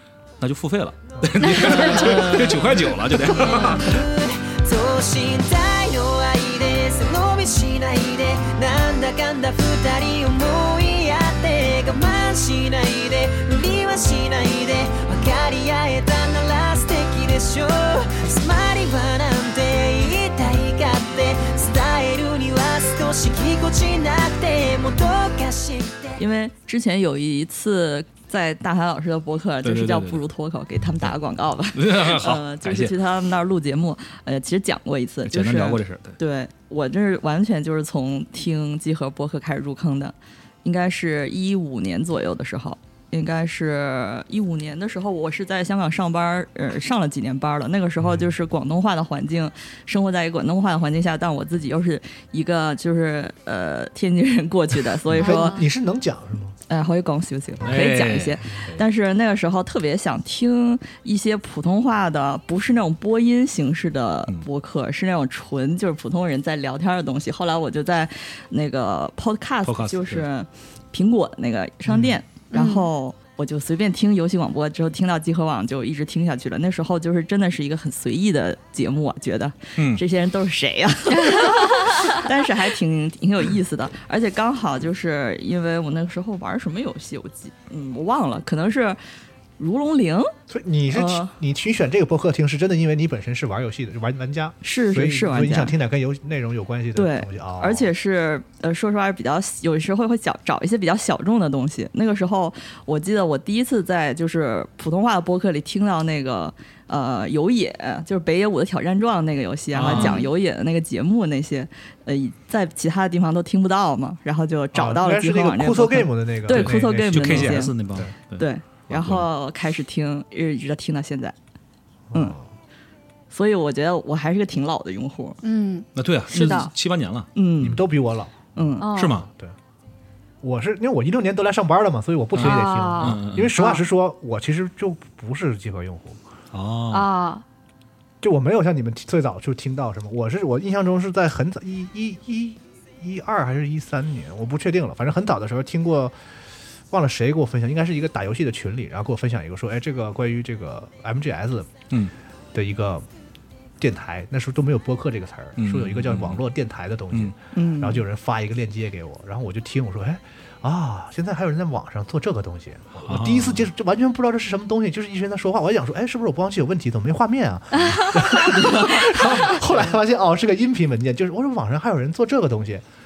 那就付费了， 就九块九了就得。等身体の愛で背伸びしないでなんだかんだ二人思い合って我慢しないで無理はしないで分かり合えたなら素敵でしょうつまりはなんて言いたいかって伝えるには少しぎこちなくてもどうかして因为之前有一次在大海老师的博客，对对就是叫对对不如脱口，给他们打个广告吧。好呃，，就感是谢。去他们那儿录节目，呃，其实讲过一次，就简是单聊过这事儿，对，对我这是完全就是从听集合播客开始入坑的，应该是一五年左右的时候，应该是一五年的时候，我是在香港上班儿，呃，上了几年班儿了。那个时嗯候就是广东话的环境，生活在一个广东话的环境下，但我自己又是一个就是呃天津人过去的，所以说哎你是能讲是吗？哎，可以讲少少，可以讲一哎些。但是那个时候特别想听一些普通话的，不是那种播音形式的嗯播客，是那种纯就是普通人在聊天的东西。后来我就在那个 Podcast，, Podcast，嗯就是苹果那个商店，然后。我就随便听游戏广播，之后听到集合网就一直听下去了。那时候就是真的是一个很随意的节目、啊，觉得，嗯这些人都是谁啊呀、但是还挺挺有意思的，而且刚好就是因为我那个时候玩什么游戏，我记，嗯，我忘了，可能是如龙零，所以你是呃你去选这个播客听，是真的因为你本身是玩游戏的玩玩家，是所以是是所玩以你家想，听点跟游内容有关系对的东西啊。哦而且是呃，说实话比较有时候会找找一些比较小众的东西。那个时候我记得我第一次在就是普通话的播客里听到那个呃有野，就是北野武的挑战状那个游戏，然啊后讲有野的那个节目那些，呃，在其他的地方都听不到嘛，然后就找到啊了应集该合是网那这个酷个搜播客 game 的那个对那酷搜那是 game 就啊的那些 KGS 那帮，对，对，然后开始听，一直到听到现在，嗯哦，所以我觉得我还是个挺老的用户，嗯那对啊，是的七八年了，你们嗯都比我老。嗯，哦，是？吗？我是因为我一六年都来上班了嘛，所以我不听也听。啊嗯，因为实话实说，我其实就不是集合用户，哦，啊，就我没有像你们最早就听到什么。我是我印象中是在很早一一一一二还是一三年，我不确定了，反正很早的时候听过忘了谁给我分享，应该是一个打游戏的群里，然后给我分享一个说，哎，这个关于这个 MGS 嗯的一个电台，那时候都没有播客这个词儿，嗯说有一个叫网络电台的东西，嗯嗯，然后就有人发一个链接给我，哎然后我就听，我说，哎，啊，现在还有人在网上做这个东西，我我第一次接触，就完全不知道这是什么东西，就是一群人在说话，我还想说，哎，是不是我播上去有问题，怎么没画面啊？ 然后后来发现，哦，是个音频文件，就是我说网上还有人做这个东西，